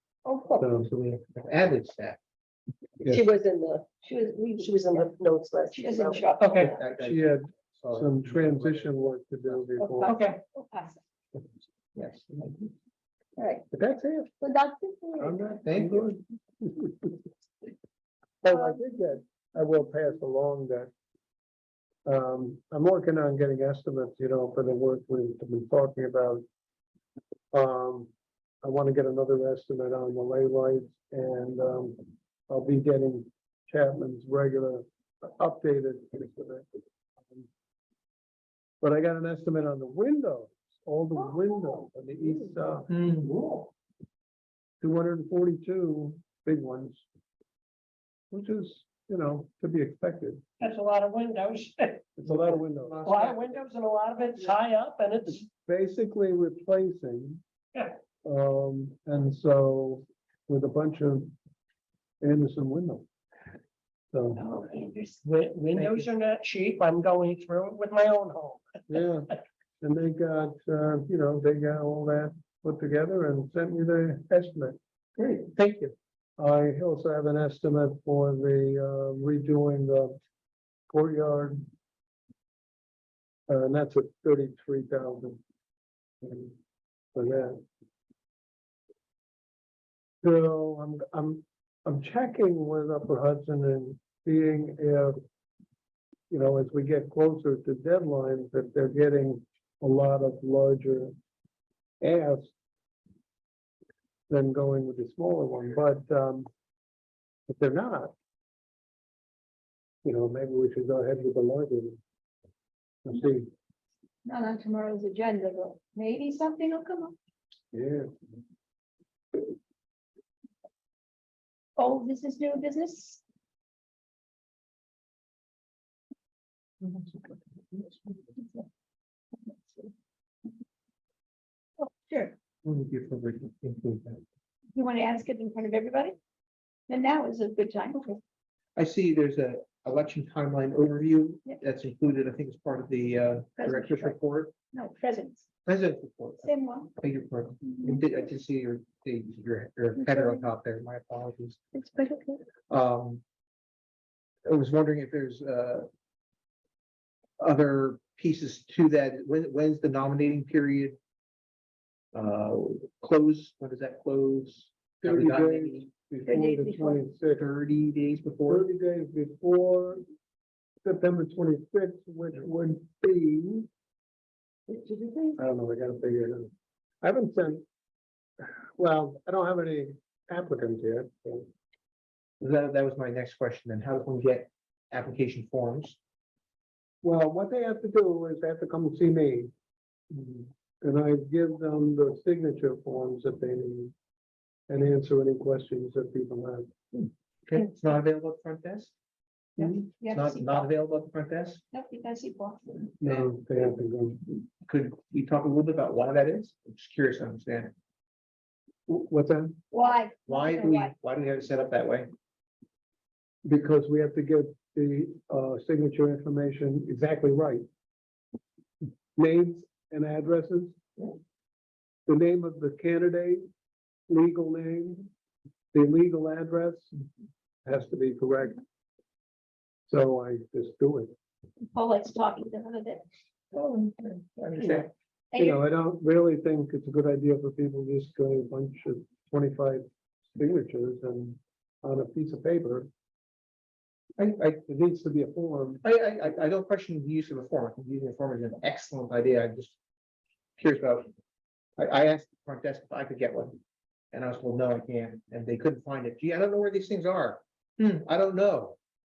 Oh, cool. so we added staff. Yes. She was in the, She was, we, she was in the notes last. she year. doesn't show up. Okay, she had some transition work to do before. Okay, Oh, pass it. yes. All right, But that's it. so that's it. for me. I'm not, Thank you. Oh, I did get, I will pass along that. Um, I'm working on getting estimates, you know, for the work we've been talking about. Um, I want to get another estimate on the lay lights and, um, I'll be getting Chapman's regular updated. estimate. But I got an estimate on the windows, all the windows on the east side, two hundred and forty-two big ones. Which is, you know, to be expected. That's a lot of windows, a It's a lot of windows. lot of windows and a lot of it's high up and it's, Basically replacing. Yeah. Um, and so with a bunch of Anderson windows. So, No, wi- windows are not cheap. I'm going through it with my own home. yeah, and they got, uh, you know, they got all that put together and sent me the estimate. Great, thank you. I also have an estimate for the uh, redoing the courtyard. Uh, and that's at thirty-three thousand. For that. So I'm, I'm, I'm checking with Upper Hudson and seeing if. You know, as we get closer to deadlines, that they're getting a lot of larger asks. Than going with the smaller one, but, um. If they're not. You know, maybe we should go ahead with the larger. one. And see, Not on tomorrow's agenda, but maybe something will come up. yeah. Oh, this is new business? Oh, Sure, you want to ask it in front of everybody? Then now is a good time. I see there's a election timeline overview Yep. that's included, I think it's part of the uh, director's President's right. report. No, presents, President's report. same one, Thank you for, I did, I did see your, your, your Mm-hmm. header on top there, my apologies. it's quite okay. Um. I was wondering if there's, uh. Other pieces to that, when, when's the nominating period? Uh, close, when does that close? Have we 30 gotten days any Before the before. twenty-sixth, Thirty days before, thirty days before September twenty-sixth, which would be. I don't know, I gotta figure it out. I haven't sent, well, I don't have any applicants yet. so that, that was my next question, then how does one get application forms? Well, what they have to do is they have to come see me. And I give them the signature forms that they need. And answer any questions that people have. Okay, it's not available at the front desk, You It's have to not, see, not available at the front desk, no, you gotta see Paul. No, they have to go. could we talk a little bit about why that is? I'm just curious to understand, Wh- What's that? Why? why do we, why do we have it set up that way? Because we have to get the uh signature information exactly right. Names and addresses. The name of the candidate, legal name, the legal address has to be correct. So I just do it. Paul likes talking to them a bit. I understand. And you- You know, I don't really think it's a good idea for people to just go a bunch of twenty-five signatures and on a piece of paper. I, I, It needs to be a form. I, I, I- I don't question the use of a form. I think Using a form is an excellent idea. I'm just curious about. I, I asked the front desk if I could get one. And I was told, no, I can't. And they couldn't find it. Gee, I don't know where these things are. Hmm, I don't know.